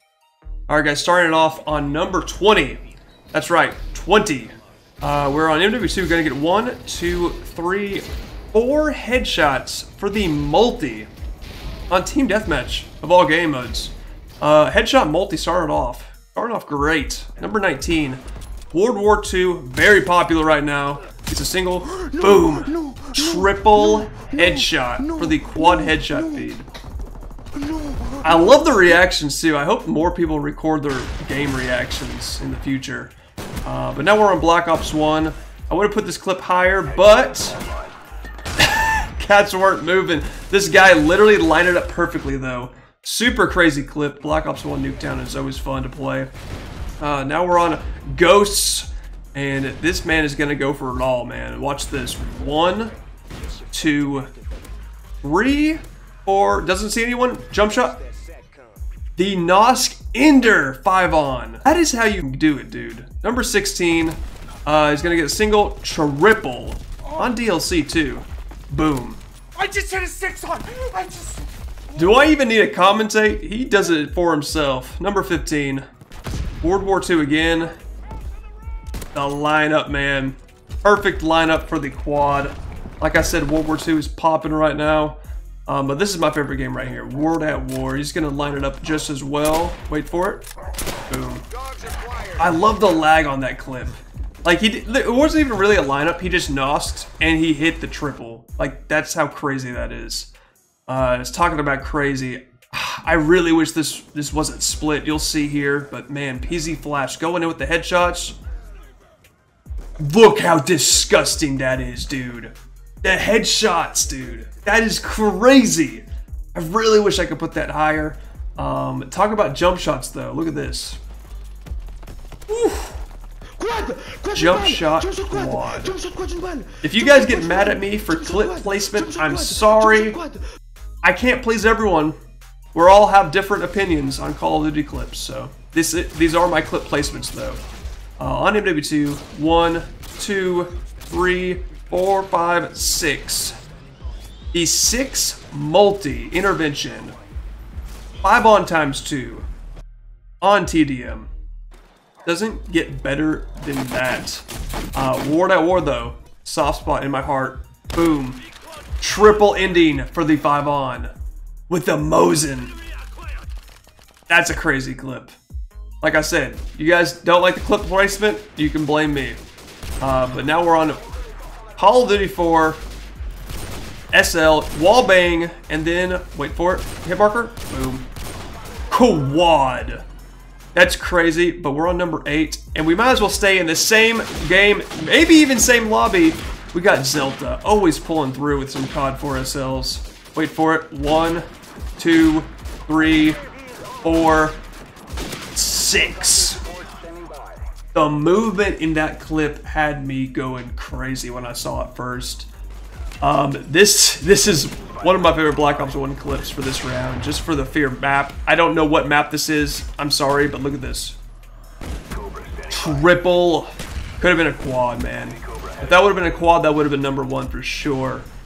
Alright guys, starting it off on number 20. That's right, 20. Uh, we're on MW2, gonna get one, two, three, four headshots for the multi on Team Deathmatch of all game modes. Uh, headshot multi started off. Started off great. Number 19. World War II, very popular right now. It's a single, no, boom, no, triple no, headshot for the quad headshot feed. I love the reactions too. I hope more people record their game reactions in the future. Uh, but now we're on Black Ops 1. I would have put this clip higher, but cats weren't moving. This guy literally lined it up perfectly though. Super crazy clip. Black Ops 1 Nuketown is always fun to play. Uh, now we're on Ghosts, and this man is going to go for it all, man. Watch this. One, two, three, four. Doesn't see anyone. Jump shot. The Nosk Ender 5 on. That is how you do it, dude. Number 16 uh, is going to get a single triple on DLC, too. Boom. I just hit a 6 on. I just... Do I even need to commentate? He does it for himself. Number 15. World War II again. The lineup, man. Perfect lineup for the quad. Like I said, World War II is popping right now. Um, but this is my favorite game right here. World at War. He's going to line it up just as well. Wait for it. Boom. I love the lag on that clip. Like, he it wasn't even really a lineup. He just nosked, and he hit the triple. Like, that's how crazy that is. Uh, it's talking about crazy. I really wish this this wasn't split. You'll see here, but man, PZ Flash going in with the headshots. Look how disgusting that is, dude. The headshots, dude. That is crazy. I really wish I could put that higher. Um, talk about jump shots, though. Look at this. Jump shot quad. If you guys get mad at me for clip placement, I'm sorry. I can't please everyone. We all have different opinions on Call of Duty clips, so this these are my clip placements though. Uh, on MW2, one, two, three, four, five, six. The six multi intervention, five on times two, on TDM. Doesn't get better than that. Uh, Ward at War though, soft spot in my heart. Boom. Triple ending for the 5 on with the Mosin. That's a crazy clip. Like I said, you guys don't like the clip placement, you can blame me. Uh, but now we're on Call of Duty 4, SL, wall bang, and then, wait for it, hit marker, boom. Quad. That's crazy, but we're on number 8, and we might as well stay in the same game, maybe even same lobby, we got Zelta, always pulling through with some COD 4 SLs. Wait for it. One, two, three, four, six. The movement in that clip had me going crazy when I saw it first. Um, this this is one of my favorite Black Ops 1 clips for this round, just for the fear map. I don't know what map this is. I'm sorry, but look at this. Triple. Could have been a quad, man. If that would have been a quad, that would have been number one for sure.